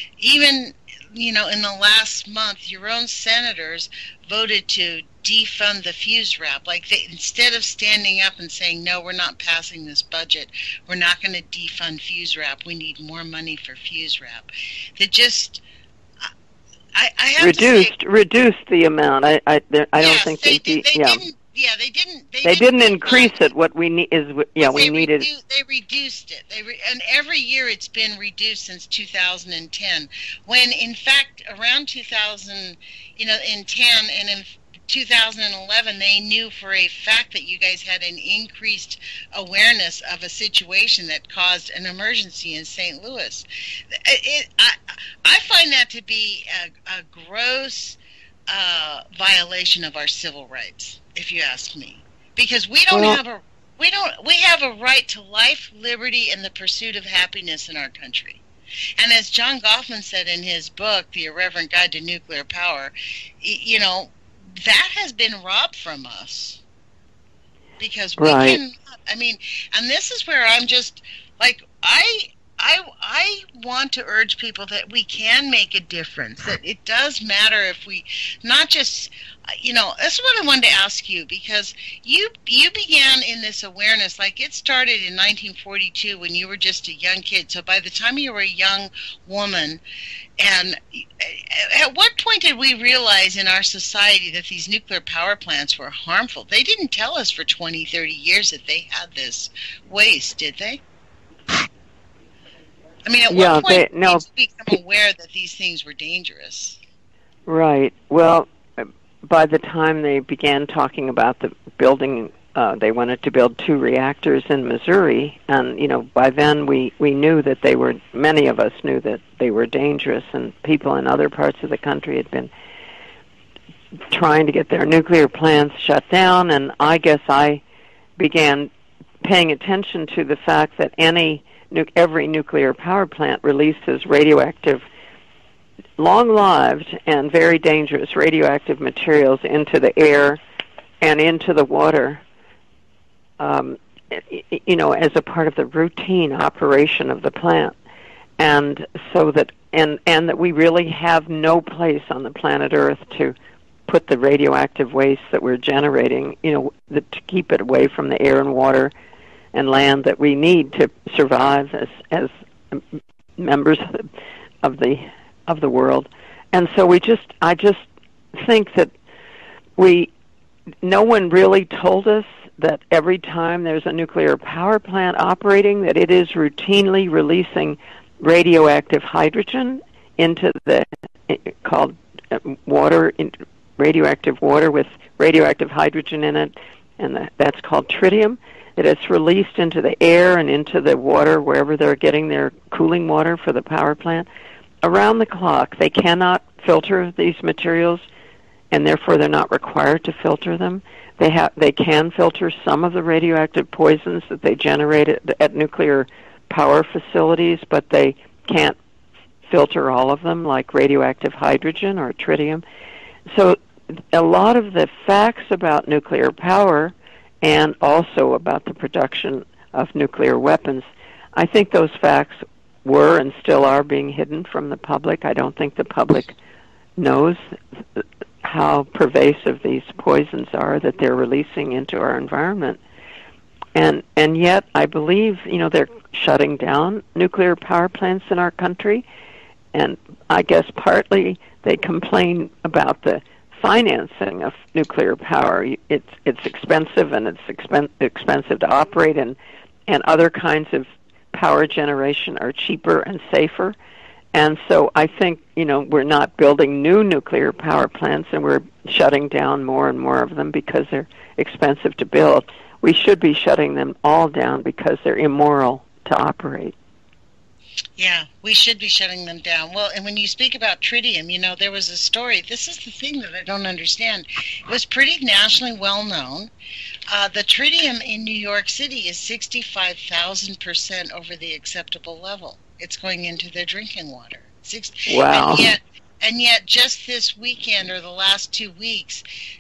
even you know in the last month your own senators voted to defund the FUSRAP. Like they, instead of standing up and saying, "No, we're not passing this budget. We're not going to defund FUSRAP. We need more money for FUSRAP." That just I, I have reduced say, reduced the amount. I I, I don't think they, they, they, they yeah. didn't. Yeah, they didn't. They, they didn't, didn't increase it. What we need is yeah, we needed. Redu- they reduced it. They re- and every year it's been reduced since 2010. When in fact around 2000, you know, in 10 and in 2011, they knew for a fact that you guys had an increased awareness of a situation that caused an emergency in St. Louis. It, I, I find that to be a, a gross uh, violation of our civil rights, if you ask me, because we don't Well- have a we don't we have a right to life, liberty, and the pursuit of happiness in our country. And as John Gofman said in his book, The Irreverent Guide to Nuclear Power, you know, that has been robbed from us. Because we Right. can I mean, and this is where I'm just like I I I want to urge people that we can make a difference. That it does matter if we not just you know, this is what I wanted to ask you because you you began in this awareness like it started in 1942 when you were just a young kid. So by the time you were a young woman, and at what point did we realize in our society that these nuclear power plants were harmful? They didn't tell us for 20, 30 years that they had this waste, did they? I mean, at Yeah, what point they- no, we become aware that these things were dangerous? Right. Well, by the time they began talking about the building, uh, they wanted to build two reactors in Missouri, and you know, by then we we knew that they were. Many of us knew that they were dangerous, and people in other parts of the country had been trying to get their nuclear plants shut down. And I guess I began paying attention to the fact that any nu- every nuclear power plant releases radioactive long-lived and very dangerous radioactive materials into the air and into the water. Um, you know, as a part of the routine operation of the plant, and so that and and that we really have no place on the planet Earth to put the radioactive waste that we're generating. You know, the, to keep it away from the air and water and land that we need to survive as as members of the, of the world. And so we just I just think that we no one really told us that every time there's a nuclear power plant operating that it is routinely releasing radioactive hydrogen into the called uh, water radioactive water with radioactive hydrogen in it and that's called tritium that it's released into the air and into the water wherever they're getting their cooling water for the power plant around the clock. They cannot filter these materials, and therefore they're not required to filter them. They have they can filter some of the radioactive poisons that they generate at, at nuclear power facilities, but they can't filter all of them, like radioactive hydrogen or tritium. So a lot of the facts about nuclear power and also about the production of nuclear weapons, I think those facts were and still are being hidden from the public. I don't think the public knows how pervasive these poisons are that they're releasing into our environment. And and yet I believe, you know, they're shutting down nuclear power plants in our country and I guess partly they complain about the financing of nuclear power. It's it's expensive and it's expen- expensive to operate and and other kinds of power generation are cheaper and safer. And so I think, you know, we're not building new nuclear power plants and we're shutting down more and more of them because they're expensive to build. We should be shutting them all down because they're immoral to operate. Yeah, we should be shutting them down. Well, and when you speak about tritium, you know, there was a story. This is the thing that I don't understand. It was pretty nationally well known. Uh, the tritium in New York City is 65,000% over the acceptable level. It's going into their drinking water. Six, wow. And yet, and yet, just this weekend or the last two weeks,